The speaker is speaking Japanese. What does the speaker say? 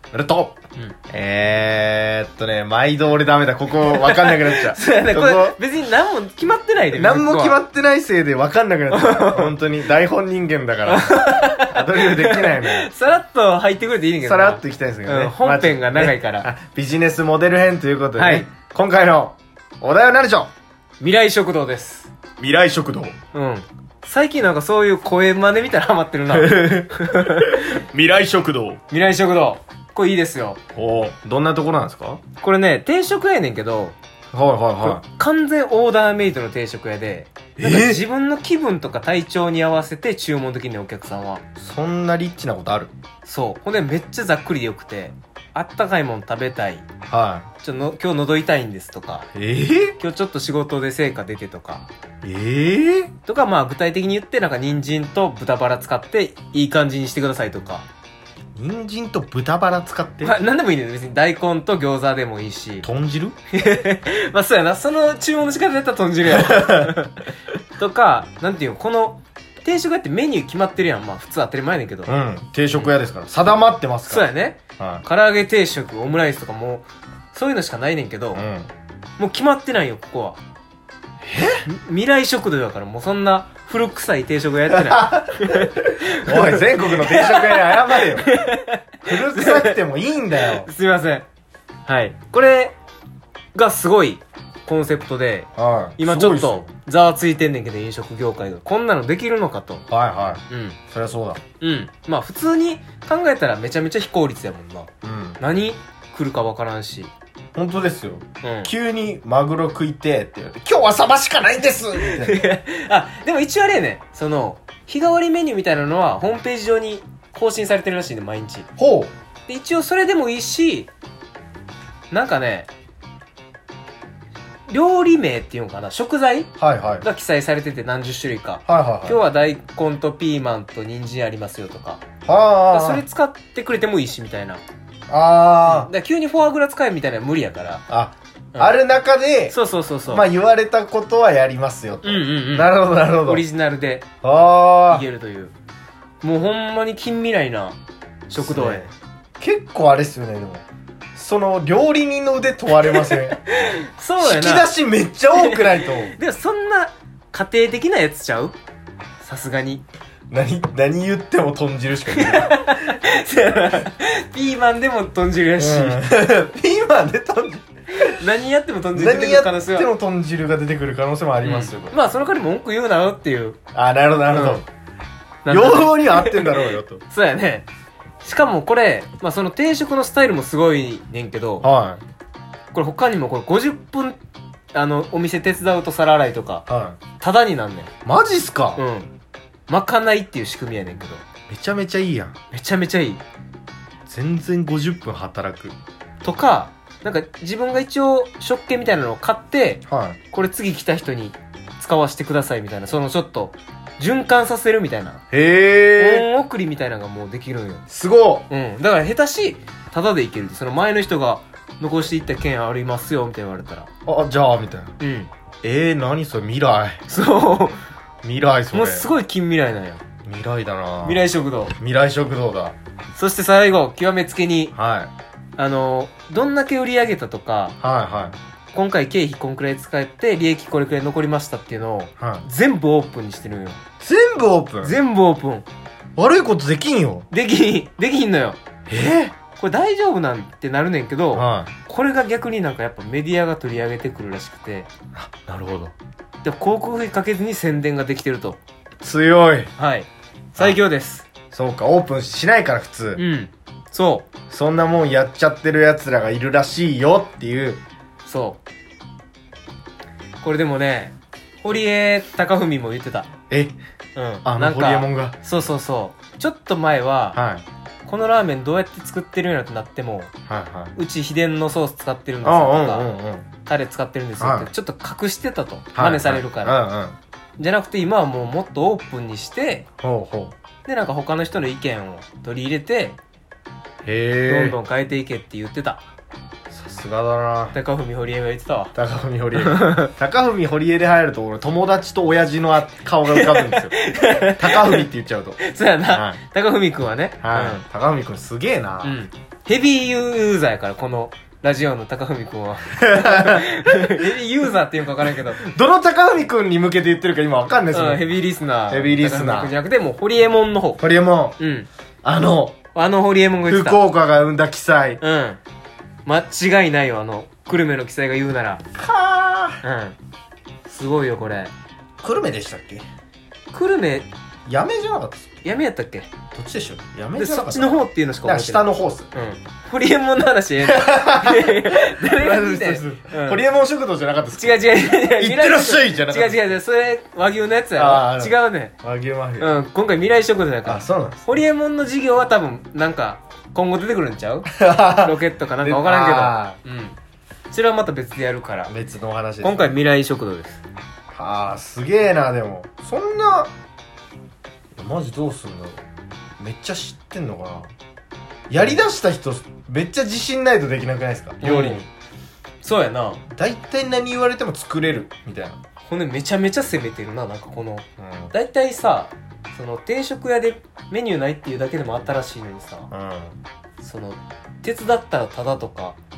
ぬるっと。うんえーっとね、毎度俺ダメだ。ここ、わかんなくなっちゃう。 そうやねここれこ別に何も決まってないで何も決まっってないせいでわかんなくなっちゃう。本当に。台本人間だから。 アドリブできないのよ。さらっと入ってくれていいねんけどさならっといきたいんですけどね。うん本編が長いからまあちょっとねあビジネスモデル編ということでね。はい今回のお題は何でしょ未来食堂ですう未来食堂。うん最近なんかそういう声真似みたいなのハマっ てるな未来食堂。未来食堂これいいですよおおどんなところなんですかはいこれね定食屋やねんけど、はこれ完全オーダーメイドの定食屋でなんかえ自分の気分とか体調に合わせて注文できるねんお客さんはいそんなリッチなことあるそうほんでめっちゃざっくりでよくてあったかいもん食べたいはちょの今日喉痛いんですとかいえ今日ちょっと仕事で成果出てとかえええとかまあ具体的に言ってなんか人参と豚バラ使っていい感じにしてくださいとか、人参と豚バラ使ってまあ、何でもいいね別に大根と餃子でもいいし豚汁まあそうやなその注文の仕方だったら豚汁やわとかなんていうのこの定食屋ってメニュー決まってるやんまあ普通当たり前だけど、うん定食屋ですから定まってますそうかやねら唐揚げ定食オムライスとかもうそういうのしかないねんけど、はいうんもう決まってないよここはえ未来食堂だからもうそんな古臭い定食屋やってないおい全国の定食屋に謝れよ古臭くてもいいんだよすいません。はい。これがすごいコンセプトで、はい今ちょっすごいとざわついてんねんけど、飲食業界が。こんなのできるのかと。すよはいはうん。いそりゃそううん。まあ普通に考えたらめちゃめちゃ非効率やもんな。だうん何来るかわからんし。本当ですようん。急にマグロ食いてえって言われて今日はサバしかないんですみたいなあ、でも一応あれやね、その、日替わりメニューみたいなのはホームページ上に更新されてるらしいね、毎日。ほうで、一応それでもいいし、なんかね、料理名っていうのかな食材はいはいはいが記載されてて何十種類か。はいはい今日は大根とピーマンと人参ありますよとか。はあそれ使ってくれてもいいしみたいな。だあかーら急にフォアグラ使えみたいなのは無理やから。あ、うんある中で、そうそうそうそう。まあ言われたことはやりますよと。うんうんうん。なるほど、なるほどオリ。ジナルであいあ。けるという。もうほんまに近未来な食堂へ。結構あれっすよね、でも。その、料理人の腕問われませ ん。そう引やき出な。しめっちゃ多く ないと。でもそんな家庭的なやつちゃうさすがに。 何、何言っても豚汁しか出ない。ピーマンでも豚汁やし、 うんピーマンで豚汁。何やっても豚汁出て何くるや可能っ性はても豚汁が出てくる可能性もあありますよ、これ。まあその代わり文句言うなよっていう。あ、なるほど、なるほど。なん要か望には合ってんだろうよ、と。 そうやね。しかもこれ、まあ、その定食のスタイルもすごいねんけど、はこれ他にもこれ50分、あの、お店手伝うと皿洗いとか、い。はタダになんねん。い。マジっすかうん。まかないっていう仕組みやねんけど、めちゃめちゃいいやん。めちゃめちゃいい。全然50分働く。とか、なんか自分が一応食券みたいなのを買って、はい。これ次来た人に使わせてくださいみたいな、そのちょっと、循環させるみたいな、へえ、恩送りみたいなのがもうできるんよ。すごうん。だから下手し、タダでいける。その前の人が残していった券ありますよ、みたいな言われたら。あじゃあみたいなうん。えー、何それ未来そ。未来そうれもうすごい近未来なんよ。未来だな未来食堂。未来食堂だそして最後、極めつけに、はいあの、どんだけ売り上げたとか、は今回経費こんくらい使って、利益これくらい残りましたっていうのを、いはい、はい、全部オープンにしてるんよ。全部オープン全部オープン。悪いことできんよできひん、できひんのよ。えこれ大丈夫なんてなるねんけー、ど、はこれが逆になんかやっぱメディアが取り上げてくるらしくて、いなるほどで広告費かけずに宣伝ができてると。強いはい。最強です。そうかオープンしないから普通、うん。そそんなもんやっちゃってる奴らがいるらしいよっていうう。そう。これでもね、堀江貴文も言ってた。えうん。あなのホんリエモか、ンがそうそうそう。ちょっと前は、はいこのラーメンどうやって作ってるんやろってなっても、はいはいうち秘伝のソース使ってるんですよとあか、うんうんうんうんタレ使ってるんですよっはて、ちょっと隠してたと。真似されるから。はいはいうんうんじゃなくて今はもうもっとオープンにして、ほうほで、なんか他の人の意見を取り入れて、うどへんえどん変えていけって言ってた。ささすがだな高文堀江が言ってたわ高文堀江高文堀江で入ると俺友達と親父のあ顔が浮かぶんです よ高文って言っちゃうとそうやな、はい高文君はね、はい、高文くんすげえな、うん、うん、ヘビーユーザーやからこのラジオの高 文君はヘビーユーザーっていうのか分からんけど、どの高文くんに向けて言ってるか今わかんないですうん、ヘねビーリスナーヘビーリスナー高文君じゃなくてもうホリエモンの方これもうんあのあのホリエモンが言って福た岡が生んだ奇才うん間違いないよあの久留米の記載が言うならはうんすごいよこれー久留米でしたっけ久留米やめじゃなかったっすやめやったっけどっちでしょやめでじゃなかそっったちの方っていうのしかだから覚えて下ないの方っすうんホリエモンの話え えの誰が聞いてんうん堀エモン食堂じゃなかったっす違う違う違う 行ってらっしゃいじゃなか違っう違う違うそれ和牛のやつあやーろ違うねた和牛マフィンうん今回未来食堂やかあらそうなん ですホリエモンの授業は多分なんか今後出てくるんち ゃうロケットかなんか分からんけどうんそれはまた別でやるから別のお話です今回未来食堂ですああすげえなでもそんなマジどうすんだろうめっちゃ知ってんのかなやりだした人めっちゃ自信ないとできなくないですか料理に、そうやな大体何言われても作れるみたいな骨めちゃめちゃ攻めてるななんかこのうん、大体さその定食屋でメニューないっていうだけでもあったらしいのにさその手伝ったらタダとか